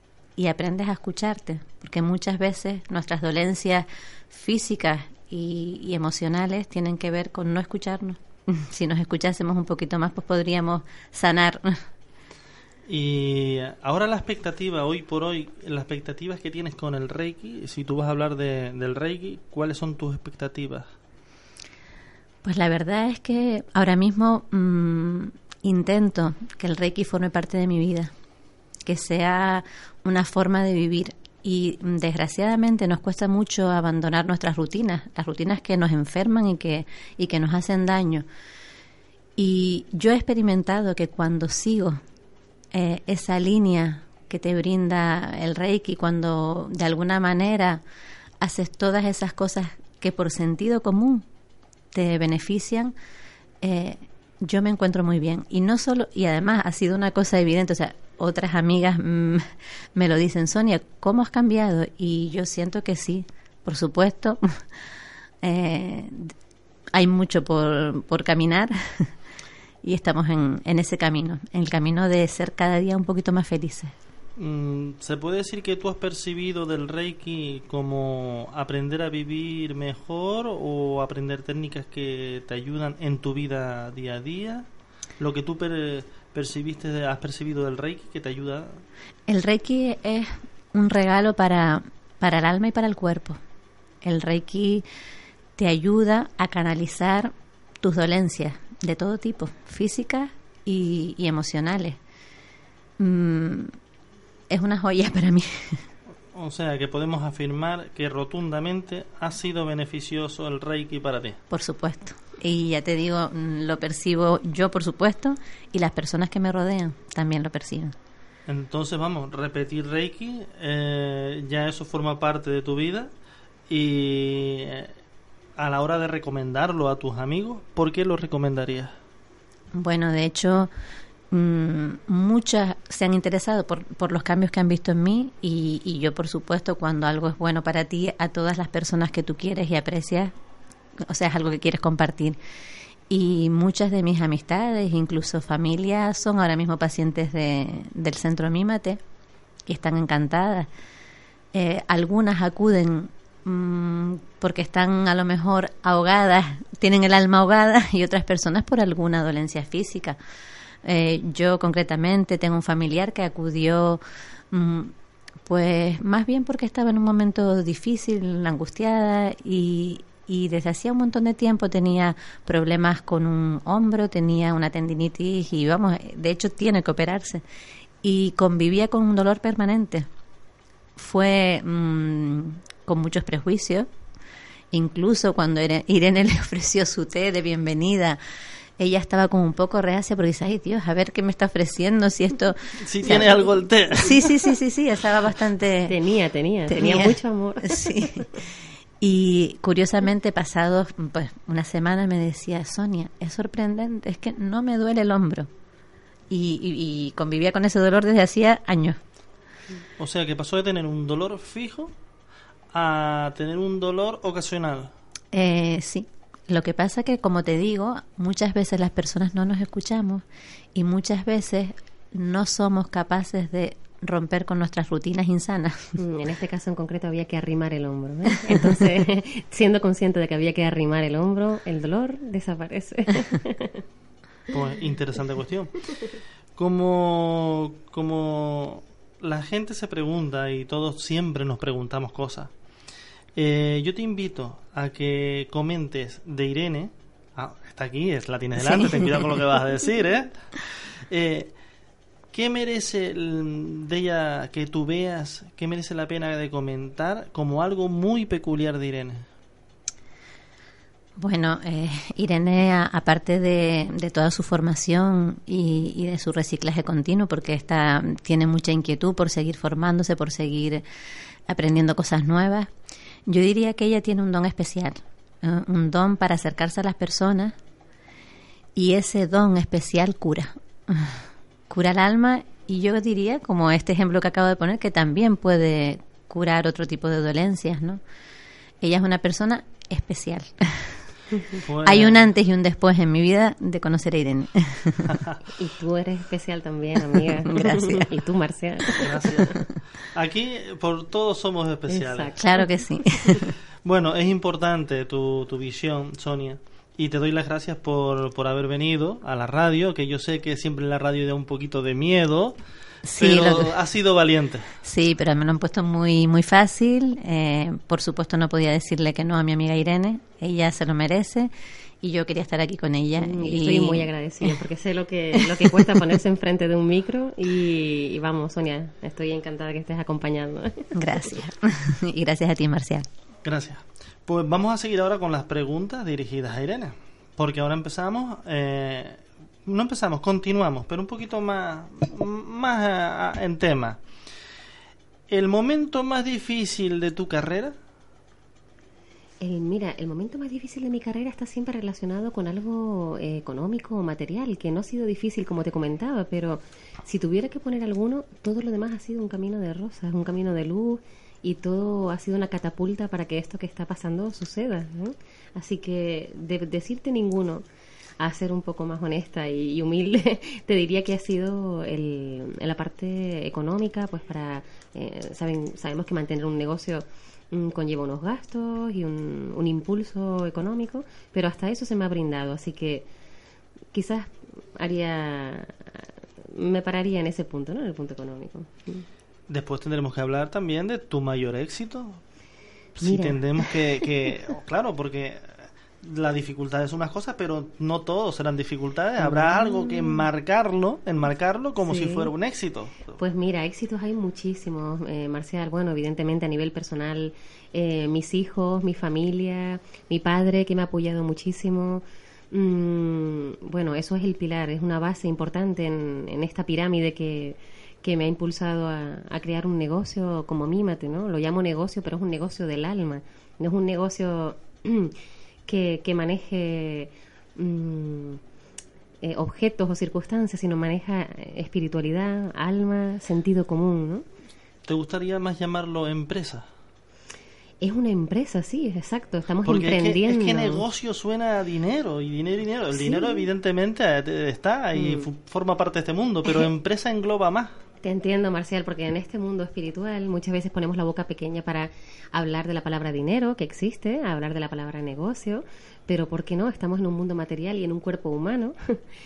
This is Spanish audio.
y aprendes a escucharte, porque muchas veces nuestras dolencias físicas y, y emocionales tienen que ver con no escucharnos. Si nos escuchásemos un poquito más, pues podríamos sanar. Y ahora la expectativa, hoy por hoy, las expectativas que tienes con el Reiki, si tú vas a hablar de- del Reiki, ¿cuáles son tus expectativas? Pues la verdad es que ahora mismo mm, intento que el Reiki forme parte de mi vida, que sea una forma de vivir. Y mm, desgraciadamente nos cuesta mucho abandonar nuestras rutinas, las rutinas que nos enferman y que, y que nos hacen daño. Y yo he experimentado que cuando sigo eh, esa línea que te brinda el Reiki, cuando de alguna manera haces todas esas cosas que por sentido común te benefician, eh, yo me encuentro muy bien. Y no solo, y además ha sido una cosa evidente, o sea, otras amigas me lo dicen, Sonia, ¿cómo has cambiado? Y yo siento que sí, por supuesto. Eh, hay mucho por, por caminar y estamos en, en ese camino, en el camino de ser cada día un poquito más felices. Mm, ¿Se puede decir que tú has percibido del Reiki como aprender a vivir mejor o aprender técnicas que te ayudan en tu vida día a día? Lo que tú per- percibiste, has percibido del Reiki que te ayuda. El Reiki es un regalo para, para el alma y para el cuerpo. El Reiki te ayuda a canalizar tus dolencias de todo tipo, físicas y, y emocionales. Mm, es una joya para mí. O sea, que podemos afirmar que rotundamente ha sido beneficioso el Reiki para ti. Por supuesto. Y ya te digo, mm, lo percibo yo, por supuesto, y las personas que me rodean también lo perciben. Entonces, vamos, repetir Reiki, eh, ya eso forma parte de tu vida y eh, a la hora de recomendarlo a tus amigos, ¿por qué lo recomendarías? Bueno, de hecho, mm, muchas se han interesado por, por los cambios que han visto en mí y, y yo, por supuesto, cuando algo es bueno para ti, a todas las personas que tú quieres y aprecias, o sea, es algo que quieres compartir. Y muchas de mis amistades, incluso familias, son ahora mismo pacientes de, del centro Mímate y están encantadas. Eh, algunas acuden mm, porque están a lo mejor ahogadas, tienen el alma ahogada y otras personas por alguna dolencia física. Eh, yo concretamente tengo un familiar que acudió mm, pues más bien porque estaba en un momento difícil, angustiada y, y desde hacía un montón de tiempo tenía problemas con un hombro, tenía una tendinitis y vamos, de hecho tiene que operarse y convivía con un dolor permanente. Fue mm, con muchos prejuicios, incluso cuando Ire- Irene le ofreció su té de bienvenida. Ella estaba como un poco reacia porque dice, ay Dios, a ver qué me está ofreciendo, si esto... Si o sea, tiene algo el té. Sí, sí, sí, sí, sí, estaba bastante... Tenía, tenía, tenía mucho amor. Sí. Y curiosamente, pasados pues, una semana, me decía, Sonia, es sorprendente, es que no me duele el hombro. Y, y- y convivía con ese dolor desde hacía años. O sea, que pasó de tener un dolor fijo a tener un dolor ocasional. Eh, sí. Lo que pasa que, como te digo, muchas veces las personas no nos escuchamos y muchas veces no somos capaces de romper con nuestras rutinas insanas. Mm, En este caso en concreto había que arrimar el hombro. ¿eh? Entonces, siendo consciente de que había que arrimar el hombro, el dolor desaparece. Pues interesante cuestión. Como, como la gente se pregunta y todos siempre nos preguntamos cosas, eh, yo te invito a que comentes de Irene. Ah, está aquí, es la tienes delante, Sí. ten cuidado con lo que vas a decir, ¿eh? Eh, ¿Qué merece de ella que tú veas, qué merece la pena de comentar como algo muy peculiar de Irene? Bueno, eh, Irene, aparte de, de toda su formación y, y de su reciclaje continuo, porque está, tiene mucha inquietud por seguir formándose, por seguir aprendiendo cosas nuevas, yo diría que ella tiene un don especial, un don para acercarse a las personas y ese don especial cura, cura el alma y yo diría, como este ejemplo que acabo de poner, que también puede curar otro tipo de dolencias, ¿no? Ella es una persona especial. Hay un antes y un después en mi vida de conocer a Irene. y tú eres especial también, amiga. Gracias. Y tú, Marcial. Gracias. Aquí por todos somos especiales. Exacto. Claro que sí. Bueno, es importante tu, tu visión, Sonia. Y te doy las gracias por, por haber venido a la radio, que yo sé que siempre en la radio da un poquito de miedo, Sí, pero lo- has sido valiente. Sí, pero me lo han puesto muy muy fácil. Eh, por supuesto no podía decirle que no a mi amiga Irene. Ella se lo merece y yo quería estar aquí con ella. Mm, y Estoy muy agradecida porque sé lo que, lo que cuesta ponerse enfrente de un micro y, y vamos, Sonia, estoy encantada que estés acompañando. Gracias. y gracias a ti, Marcial. Gracias. Pues vamos a seguir ahora con las preguntas dirigidas a Irene. Porque ahora empezamos, eh, no empezamos, continuamos, pero un poquito más, más a- en tema. ¿El momento más difícil de tu carrera? Eh, mira, el momento más difícil de mi carrera está siempre relacionado con algo eh, económico o material, que no ha sido difícil como te comentaba, pero si tuviera que poner alguno, todo lo demás ha sido un camino de rosas, un camino de luz y todo ha sido una catapulta para que esto que está pasando suceda. ¿no? Así que de decirte ninguno, a ser un poco más honesta y, y humilde, te diría que ha sido el, en la parte económica, pues para, eh, saben, sabemos que mantener un negocio mm, conlleva unos gastos y un, un impulso económico, pero hasta eso se me ha brindado, así que quizás haría, me pararía en ese punto, ¿no? En el punto económico. Después tendremos que hablar también de tu mayor éxito. Si Mira. que, que- claro, porque la dificultad es unas cosas, pero no todos serán dificultades. Habrá algo que enmarcarlo, enmarcarlo como si fuera un éxito. Pues mira, éxitos hay muchísimos, eh, Marcial. Bueno, evidentemente a nivel personal, eh, mis hijos, mi familia, mi padre que me ha apoyado muchísimo. Mm, bueno, eso es el pilar, es una base importante en, en esta pirámide que, que me ha impulsado a, a crear un negocio como Mímate, ¿no? Lo llamo negocio, pero es un negocio del alma. No es un negocio que, que maneje mm, eh, objetos o circunstancias, sino maneja eh, espiritualidad, alma, sentido común, ¿no? ¿Te gustaría más llamarlo empresa? Es una empresa, sí, exacto. Estamos Porque es que, es emprendiendo. que negocio suena a dinero y dinero, dinero. El Sí. dinero evidentemente eh, está y Mm. forma parte de este mundo, pero empresa engloba más. Te entiendo, Marcial, porque en este mundo espiritual muchas veces ponemos la boca pequeña para hablar de la palabra dinero, que existe, hablar de la palabra negocio, pero ¿por qué no? Estamos en un mundo material y en un cuerpo humano